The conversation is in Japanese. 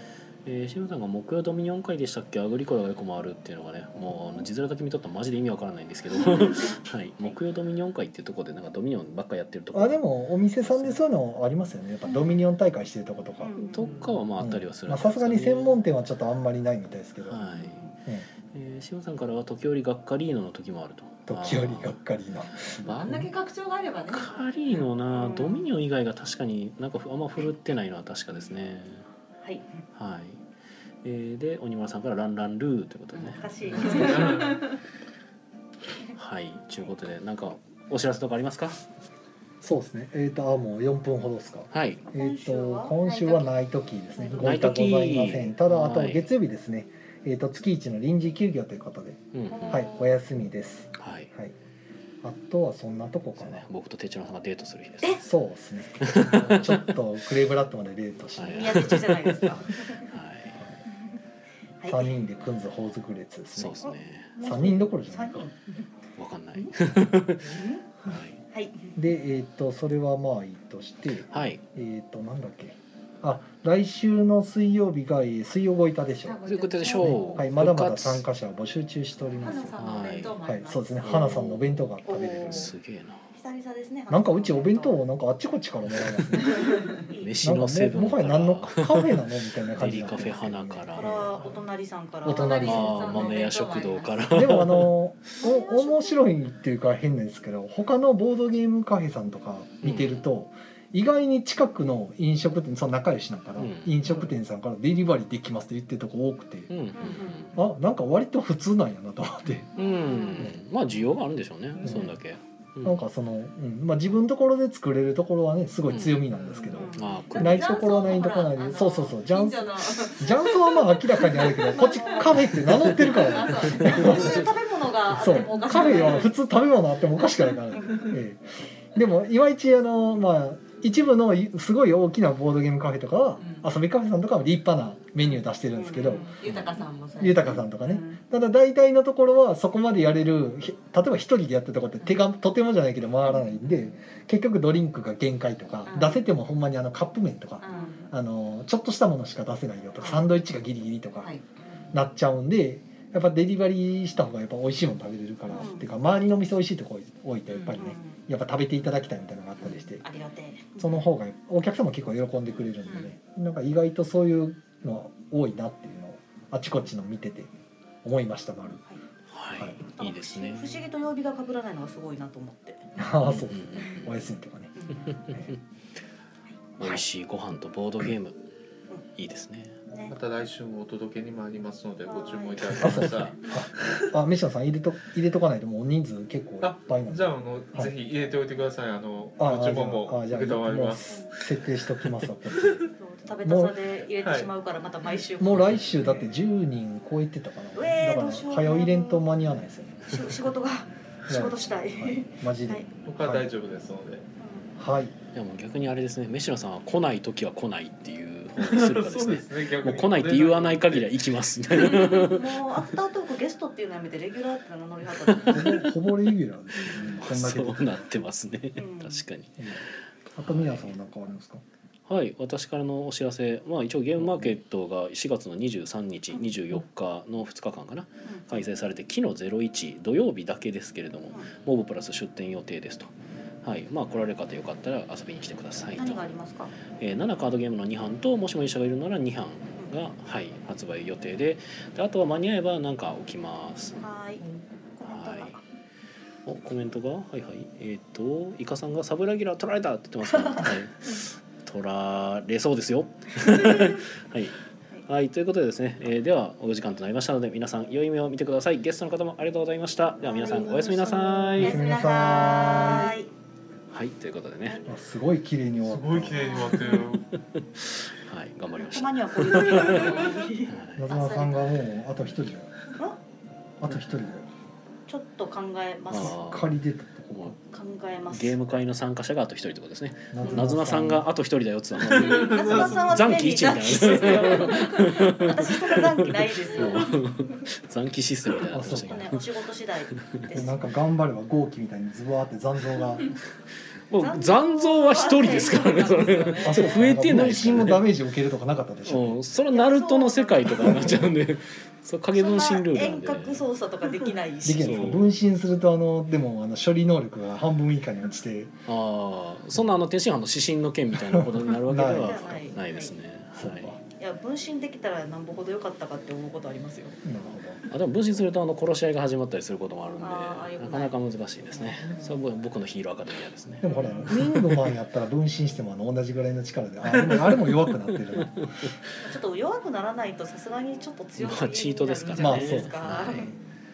えー、シムさんが木曜ドミニオン会でしたっけアグリコラがよく回るっていうのがねもうあの字面だけ見とったらマジで意味わからないんですけ ど、はい、木曜ドミニオン会っていうところでなんかドミニオンばっかやってるとこあでもお店さんでそういうのありますよねやっぱドミニオン大会してるとことかうんとかはまああったりはすうんるまんであすよさねすがに専門店はちょっとあんまりないみたいですけど、はい、うんえー、シムさんからは時折がっかりーのの時もあると時折あがっかりなーばあっんだけ拡張があればね。かりーのなうんドミニオン以外が確かになんかふあんま振るってないのは確かですねはいはい、えー、で鬼丸さんから「ランランルー」ということでね懐かしいはいということでなんかお知らせとかありますかそうですねえっ、とあもう4分ほどですかはいえー、と今今週週ははない時ですね。ごない意見時ございません。ただあとはい月曜日ですね。えー、と月一の臨時休業ということで、うんうんははいお休みです。はいはい。あとはそんなとこかそうなね。僕と手帳さんがデートする日です。そうですね。 ちょっとクレーブラッドまでデートしはいて、宮手町じゃないで すかはい、三人でくんずほおずく列ですそうで。ねすね。三人どころじゃない三人わかんない。はい。はいでえっ、とそれはまあいいとして、はい。えっ、となんだっけ。あ来週の水曜日がえー水曜ごいたでしょということでしょう。はいまだまだ参復加者を募集中しておりま花す。さんのお弁当もあはりい、ます。そうですね。花さんのお弁当が食べれるおー。活すげえな。久々ですねなんかうちお弁当をなんかあっちこっちからもらいますね。飯なんのか成ね、分もはや何のカフェなのみたいな感じになってますデリよカフェ花からこれはお隣さんからお隣さんああ豆屋食堂から。でもあのお面白いっていうか変なんですけど他のボードゲームカフェさんとか見てると、意外に近くの飲食店その仲良しだから、うん飲食店さんから「デリバリーできます」って言ってるとこ多くて、うんあなんか割と普通なんやなと思って、うんうん。うん。まあ需要があるんでしょうね。そんだけ。うなん。かその、うんまあ、自分のところで作れるところはねすごい強みなんですけど、うんああ、こなれいところはないところはないそうそうそうジャン近所の雀荘はまあ明らかにあるけどこっちカフェって名乗ってるからねあそう普通食べ物があっそてうもおかしくカなフいェは普通食べ物あってもおかしくないから、ええ、でもいまいちあのまあ一部のいすごい大きなボードゲームカフェとかは、うん遊びカフェさんとかは立派なメニュー出してるんですけど、うん豊さんもそうや豊さんとかね、うんただ大体のところはそこまでやれるひ例えば一人でやってるとこって手がとてもじゃないけど回らないんで結局ドリンクが限界とか、うん出せてもほんまにあのカップ麺とか、うんあのちょっとしたものしか出せないよとかサンドイッチがギリギリとか、はいなっちゃうんでやっぱデリバリーした方がやっぱ美味しいもの食べれるから、うんっていうか周りの店美味しいとこ置いてやっぱりね、うやっぱ食べていただきたいみたいなのがあったりしてんありがてえその方がお客様結構喜んでくれるんでね、なんか意外とそういうの多いなっていうのをあちこちの見てて思いました丸はい。いいですね。不思議と曜日が被らないのがすごいなと思ってああそうですんんお休みと かね、ね美味しいご飯とボードゲーム。いいですね。ねまた来週もお届けに参りますのでご注文いただきあまそうでしすねたああ飯野さん入れと入れとかないともう人数結構いっぱいなんじでゃあああの、はいぜひ入れておいてくださいあのあご注文あもじゃあ受けたまりもうます設定しときますわこっち食べたさで入れてしまうからまた毎 週もう来週だって10人超えてたかな、えだーかどらうしよう早入れんと間に合わないですよねし仕事が仕事したいはい、マジでははいい、僕は大丈夫ですのいで、やもう逆にあれですね。飯野さんは来ない時は来ないっていう方にするかでそす うでね。すね逆にもう来ないって言わない限りは行きますみたいな。もうアフタートークゲストっていうのやめてレギュラーって名乗りはっほたぼほぼレギュラーですよねこそうんだけでなってますね、うん確かにあと皆さんなんかありますかはい、私からのお知らせ、まあ、一応ゲームマーケットが4月の23日24日の2日間かな開催されて昨日01土曜日だけですけれどもモブプラス出店予定ですと、はいまあ、来られる方よかったら遊びに来てくださいと何がありますか。えー7カードゲームの2版ともしも医者がいるなら2版が、はい、発売予定でであとは間に合えば何か置きますはーい。コメントはい。おコメントががはいはいえっ、とイカさんがサブラギラ取られたって言 ってますね、はい、取られそうですよはいはい、ということでですね、えーではお時間となりましたので皆さん良い夢を見てくださいゲストの方もありがとうございましたでは皆さんおやすみなさおいやすみなさーい。はいということでね、あすごい綺麗に終わすったごい綺麗に終わってる。はい、頑張りましたたまにはこういう時があるの に謎沢さんがもうあと一人だよああと一人だよちょっと考えます。あ考ー借り出たとこえます。ゲーム会の参加者があと一人ってことですねがなずなさんがあと一人だよっつったの夏場さんは残機一みたいな常に私そんな残機ないで すよ。ち残機システムみたいになってましょったとけねどお仕事次第でです な。んか頑張れば豪気みたいにズバーって残像 がもう残像は一人ですからねそれあそう増えてないししのダメージを受けるとかなかったでしょうんそれはナルトの世界とかになっちゃうんでそう影分身ルールなん遠でね隔操作とかできないできなし。いですかそう分身するとあのでもあの処理能力が半分以下に落ちてああそんなあの天津飯の指針の件みたいなことになるわけではないですねそうかはいいや分身できたらなんぼほど良かったかって思うことありますよ。なるあでも分身するとあの殺し合いが始まったりすることもあるんであーよくななかいなか難しいですねそれは僕のヒーローアカデミアですねほどでもほらウィングマンやったら分身してもあの同じぐらいの力であでもあれも弱くなって るなちょっと弱くならないとさすがにちょっと強すぎまあチートですからねなるんじゃないですか。まあそうですね